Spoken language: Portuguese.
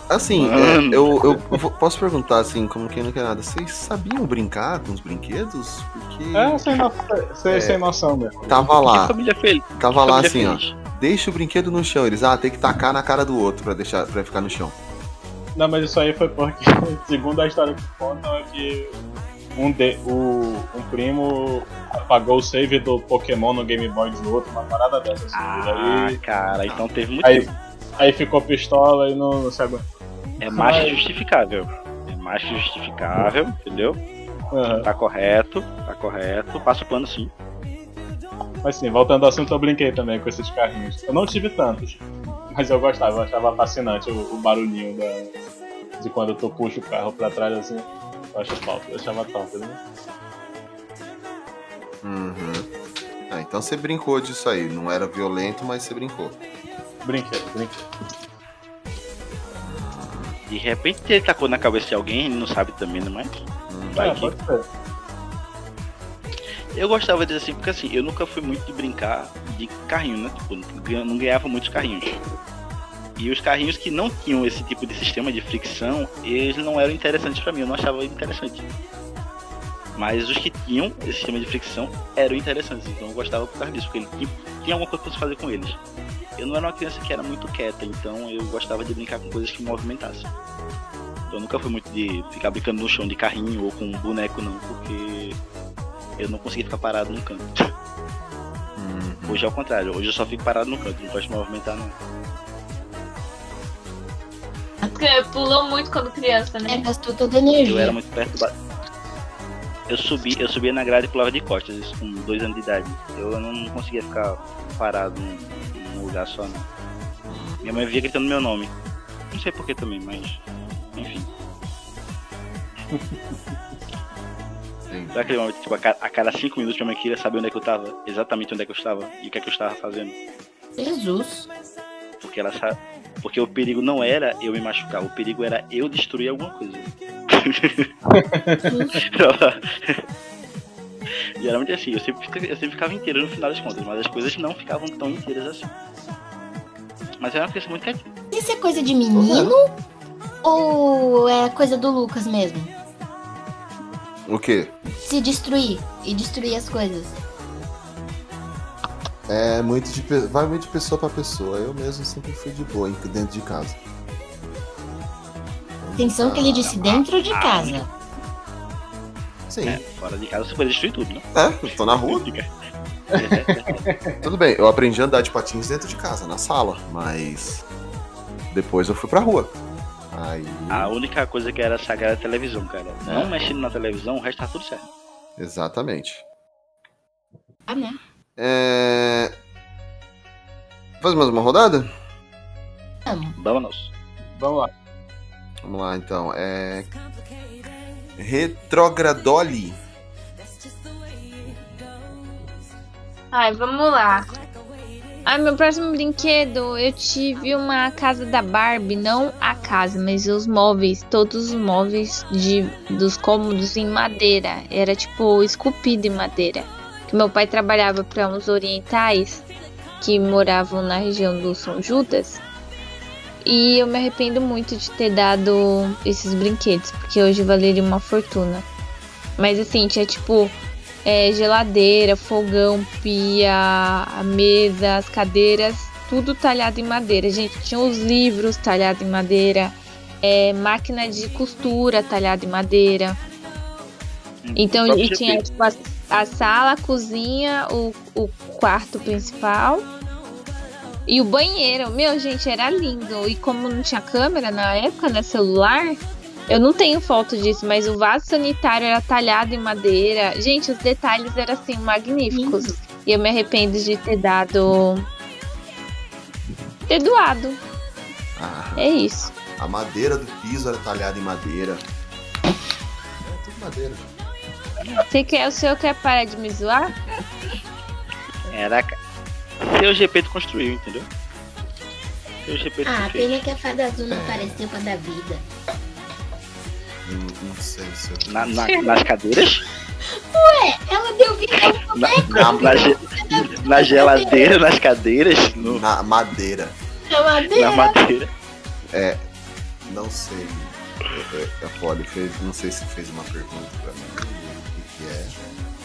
Assim, é, Mano. eu, eu vou- posso perguntar, assim, como quem não quer nada, vocês sabiam brincar com os brinquedos? É, Porque. sem, no- sem, É. sem noção mesmo. Tava que lá, família feliz. tava lá família assim, ó. feliz. Deixa o brinquedo no chão. Eles, ah, tem que tacar na cara do outro pra deixar para ficar no chão. Não, mas isso aí foi porque, segundo a história que contam, é que um, de, o, um primo apagou o save do Pokémon no Game Boy do outro, uma parada dessa. Assim, Ah, aí, cara, então teve muito. aí, aí ficou pistola e não, não se aguentou. É mais que justificável. É mais que justificável, entendeu? Aham. Tá correto, tá correto. Passa o pano sim. Mas sim, voltando ao assunto, eu brinquei também com esses carrinhos. Eu não tive tantos, mas eu gostava, eu achava fascinante o, o barulhinho da- de quando tu puxa o carro pra trás assim. Eu acho top, eu achava top, né? Uhum. Ah, então você brincou disso aí. Não era violento, mas você brincou. Brinquedo, brinquedo. De repente ele tacou na cabeça de alguém, ele não sabe também, né? Mas. Vai Uhum. É, que- pode ser. Eu gostava de dizer assim, porque assim, eu nunca fui muito de brincar de carrinho, né? Tipo, eu não ganhava muitos carrinhos. E os carrinhos que não tinham esse tipo de sistema de fricção, eles não eram interessantes pra mim, eu não achava interessante. Mas os que tinham esse sistema de fricção eram interessantes, então eu gostava por causa disso, porque ele tinha, tinha alguma coisa pra se fazer com eles. Eu não era uma criança que era muito quieta, então eu gostava de brincar com coisas que me movimentassem. Então eu nunca fui muito de ficar brincando no chão de carrinho ou com um boneco, não, porque eu não conseguia ficar parado num canto. Hoje é o contrário, hoje eu só fico parado no canto, não gosto de me movimentar, não. Porque Pulou muito quando criança, É, né? gastou toda a Eu era energia. muito perturbado. Eu, subi, eu subia na grade e pulava de costas, isso com dois anos de idade. Eu não conseguia ficar parado num, num lugar só, não. Minha mãe vivia gritando meu nome. Não sei porquê também, mas. Enfim. Sabe aquele momento, tipo, a ca- a cada cinco minutos minha mãe queria saber onde é que eu tava? Exatamente onde é que eu estava e o que é que eu estava fazendo. Jesus. Porque ela sa... Porque o perigo não era eu me machucar, o perigo era eu destruir alguma coisa. Geralmente é assim, eu sempre, fica- eu sempre ficava inteiro no final das contas, mas as coisas não ficavam tão inteiras assim. Mas era uma criança muito quietinha. Isso é coisa de menino? Uhum. Ou é coisa do Lucas mesmo? O quê? Se destruir e destruir as coisas. É muito de pe- vai muito de pessoa pra pessoa. Eu mesmo sempre fui de boa em- dentro de casa. Atenção que ele disse dentro de casa. Sim. É, fora de casa você pode destruir tudo, né? É, É, eu tô na rua. Tudo bem, eu aprendi a andar de patins dentro de casa, na sala, mas depois eu fui pra rua. Aí. A única coisa que era sagrada era a televisão, cara. É. Não mexendo na televisão, o resto tá tudo certo. Exatamente. Ah, né? É... Faz mais uma rodada? Vamos nós. Vamos lá. Vamos lá, então. É. Retrogradoli. Ai, vamos lá. Ai, meu próximo brinquedo, eu tive uma casa da Barbie, não a casa, mas os móveis, todos os móveis de, dos cômodos em madeira. Era tipo esculpido em madeira. Que meu pai trabalhava para uns orientais que moravam na região do São Judas. E eu me arrependo muito de ter dado esses brinquedos, porque hoje valeria uma fortuna. Mas assim, tinha tipo é, geladeira, fogão, pia, a mesa, as cadeiras, tudo talhado em madeira. Gente, tinha os livros talhados em madeira, é, máquina de costura talhada em madeira. Então, Próprio e GP. tinha tipo, a, a sala, a cozinha, o, o quarto principal e o banheiro. Meu, gente, era lindo. E como não tinha câmera na época, né, celular, eu não tenho foto disso, mas o vaso sanitário era talhado em madeira. Gente, os detalhes eram assim magníficos. E eu me arrependo de ter dado. ter doado. Ah, É isso. a madeira do piso era talhada em madeira. É tudo madeira. Você quer o seu quer parar de me zoar? Era. ca- Seu GP tu construiu, entendeu? Seu GP tu Ah, fez. pena que a fada azul não apareceu pra dar vida. Hum, Não, não sei se eu. Na- na- nas cadeiras? Ela deu vida ao Na, na, na ge- na geladeira, nas cadeiras, no- Na madeira. na madeira. madeira. Não sei. É, é, A Polly fez. Não sei se fez uma pergunta pra mim. O que, que é?